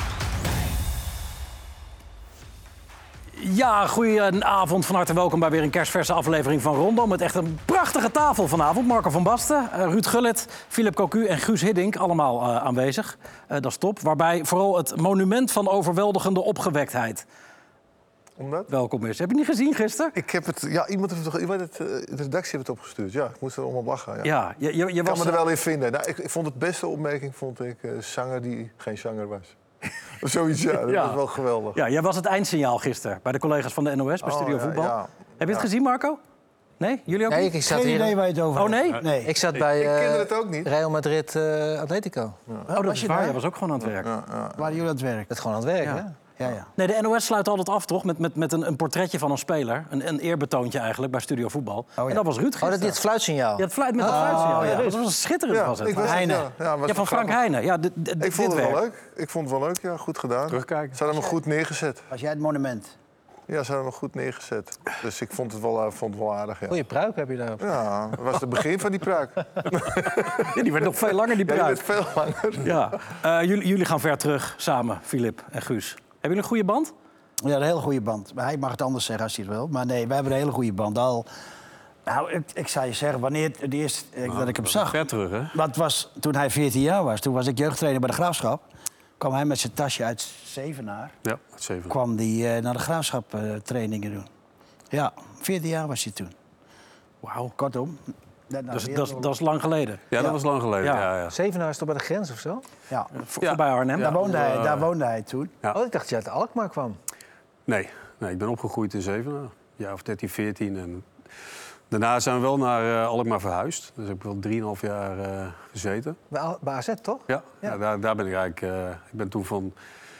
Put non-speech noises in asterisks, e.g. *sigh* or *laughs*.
Ja, goedenavond. Van harte welkom bij weer een kerstverse aflevering van Rondo. Met echt een prachtige tafel vanavond. Marco van Basten, eh, Ruud Gullit, Philip Cocu en Guus Hiddink. Allemaal eh, aanwezig. Eh, dat is top. Waarbij vooral het monument van overweldigende opgewektheid Omdat? welkom is. Heb je niet gezien gisteren? Ik heb het, ja, iemand heeft het, iemand heeft het, eh, de redactie heeft het opgestuurd. Ja, ik moest er om op lachen. Ja. Ja, je, je, je Ik kan was... me er wel in vinden. Nou, ik, ik vond het beste opmerking, vond ik, eh, zanger die geen zanger was. *laughs* Of zoiets, ja. Dat Ja. was wel geweldig. eh, Ja, jij was het eindsignaal gisteren bij de collega's van de NOS, bij Oh, Studio ja, Voetbal. ja. Heb je het gezien, Marco? Nee? Jullie ook Nee, niet? ik zat Geen hier. idee waar je het over Oh, hebt. nee? Nee. Ik zat bij Ik kende eh, het ook niet. Real Madrid eh, Atletico. Oh, dat was is je waar. daar? Jij was ook gewoon aan het werk. Waren jullie aan het werk? Dat is gewoon aan het werk, Ja. hè? Ja, ja. Nee, de NOS sluit altijd af, toch? Met, met, met een, een portretje van een speler. Een, een eerbetoontje eigenlijk bij Studio Voetbal. En dat was Ruud Oh, gisteren. dat dit fluitsignaal. Ja, het fluit met dat fluitsignaal. Ja, dat was schitterend Ja, was het. ik was- Heine. ja, ja, was ja, van wel Frank grappig. Heijnen. Ja, dit, dit, Ik vond dit het wel werkt. leuk. Ik vond het wel leuk, ja. Goed gedaan. Terugkijken. Ze hadden hem goed neergezet. Was jij het monument? Ja, ze hadden hem goed neergezet. Dus ik vond het wel, eh, vond het wel aardig, ja. Goeie pruik heb je daarop. Ja, dat was het begin van die pruik. *laughs* Ja, Ja, *laughs* die werd nog veel langer, die die bruid. werd veel langer. Ja. Eh, jullie, jullie gaan ver terug samen, Filip en Guus. Hebben jullie een goede band? Ja, een hele goede band. Maar hij mag het anders zeggen als hij het wil. Maar nee, wij hebben een hele goede band. Al, nou, ik, ik zou je zeggen, wanneer het, de eerste eh, dat ik hem zag... Ver terug, hè? Dat was toen hij 14 jaar was. Toen was ik jeugdtrainer bij de Graafschap. kwam hij met zijn tasje uit Zevenaar. Ja, het zeven. kwam hij eh, naar de Graafschap eh, trainingen doen. Ja, 14 jaar was hij toen. Wauw. Kortom. net na Dat, is- de dat, is- dat is lang geleden. Ja, dat was lang geleden. Ja. Ja. Ja, ja. Zevenaar is toch bij de grens of zo? Ja. Voor, Ja. Bij Arnhem. Daar, woonde hij, daar woonde hij toen. Ja. Oh, ik dacht dat je uit Alkmaar kwam. Nee, nee, ik ben opgegroeid in Zevenaar. Ja, of 13, 14. En daarna zijn we wel naar eh Alkmaar verhuisd. Dus heb ik wel 3,5 jaar eh, gezeten. Bij, Al- bij AZ, toch? Ja, Ja. ja, daar, daar ben ik eigenlijk... eh, ik ben toen van